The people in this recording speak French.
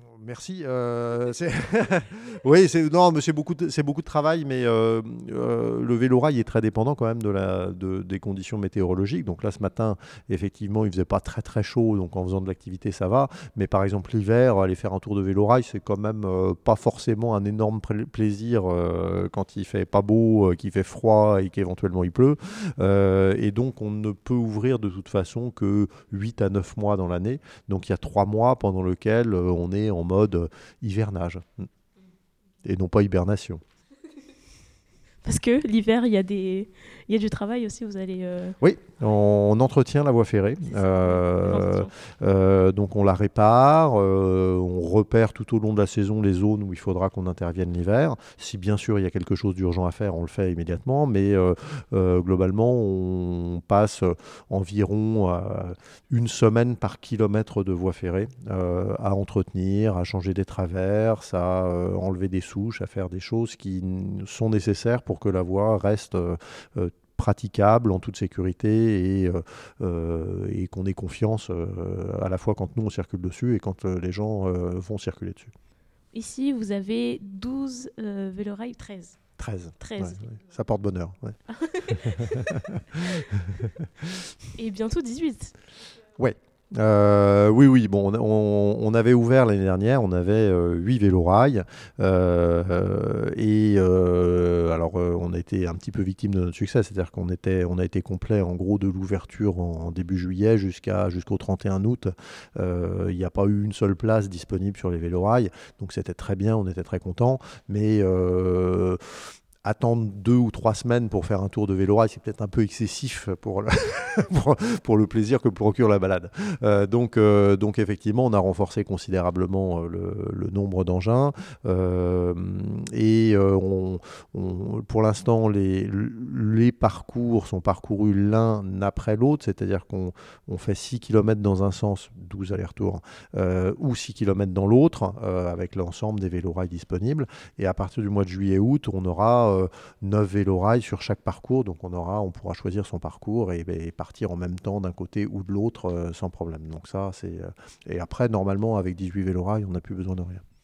Merci. Euh, oui, c'est non, c'est beaucoup, c'est beaucoup de travail, mais euh, euh, le vélo-rail est très dépendant quand même de des conditions météorologiques. Donc là, ce matin, effectivement, il faisait pas très très chaud, donc en faisant de l'activité, ça va. Mais par exemple, l'hiver, aller faire un tour de vélo-rail, c'est quand même pas forcément un énorme plaisir quand il fait pas beau, qu'il fait froid et qu'éventuellement il pleut. et donc, on ne peut ouvrir de toute façon que 8 à 9 mois dans l'année. Donc il y a 3 mois pendant lesquels on est en mode mode hivernage et non pas hibernation. Parce que l'hiver, il y, a des... y a du travail aussi, vous allez... Euh, oui, on entretient la voie ferrée. Euh, euh, donc on la répare, on repère tout au long de la saison les zones où il faudra qu'on intervienne l'hiver. Si bien sûr il y a quelque chose d'urgent à faire, on le fait immédiatement, mais globalement on passe environ une semaine par kilomètre de voie ferrée à entretenir, à changer des traverses, à enlever des souches, à faire des choses qui sont nécessaires pour que la voie reste euh, praticable en toute sécurité et, euh, et qu'on ait confiance à la fois quand nous on circule dessus et quand les gens vont circuler dessus. Ici, vous avez 12 vélorails, 13. 13. 13. Ça porte bonheur. et bientôt 18. Ouais, euh, oui, oui. Bon, on, avait ouvert l'année dernière, on avait euh, 8 vélorails. Euh, et alors, on a été un petit peu victime de notre succès, c'est-à-dire qu'on était, on a été complet en gros de l'ouverture en, début juillet jusqu'à, jusqu'au 31 août. Il n'y a pas eu une seule place disponible sur les vélorails, donc c'était très bien, on était très contents. Mais attendre deux ou trois semaines pour faire un tour de vélo c'est peut-être un peu excessif pour le, pour, le plaisir que procure la balade. Euh, donc, euh, donc effectivement, on a renforcé considérablement euh, le, nombre d'engins et pour l'instant, les, les parcours sont parcourus l'un après l'autre, c'est-à-dire qu'on on fait 6 km dans un sens, 12 allers-retours, ou 6 km dans l'autre, avec l'ensemble des vélorails disponibles. Et à partir du mois de juillet-août, on aura 9 euh, vélorails sur chaque parcours. Donc on, aura, on pourra choisir son parcours et, partir en même temps d'un côté ou de l'autre euh, sans problème. Donc ça, c'est. Euh, et après, normalement, avec 18 vélorails, on n'a plus besoin de rien.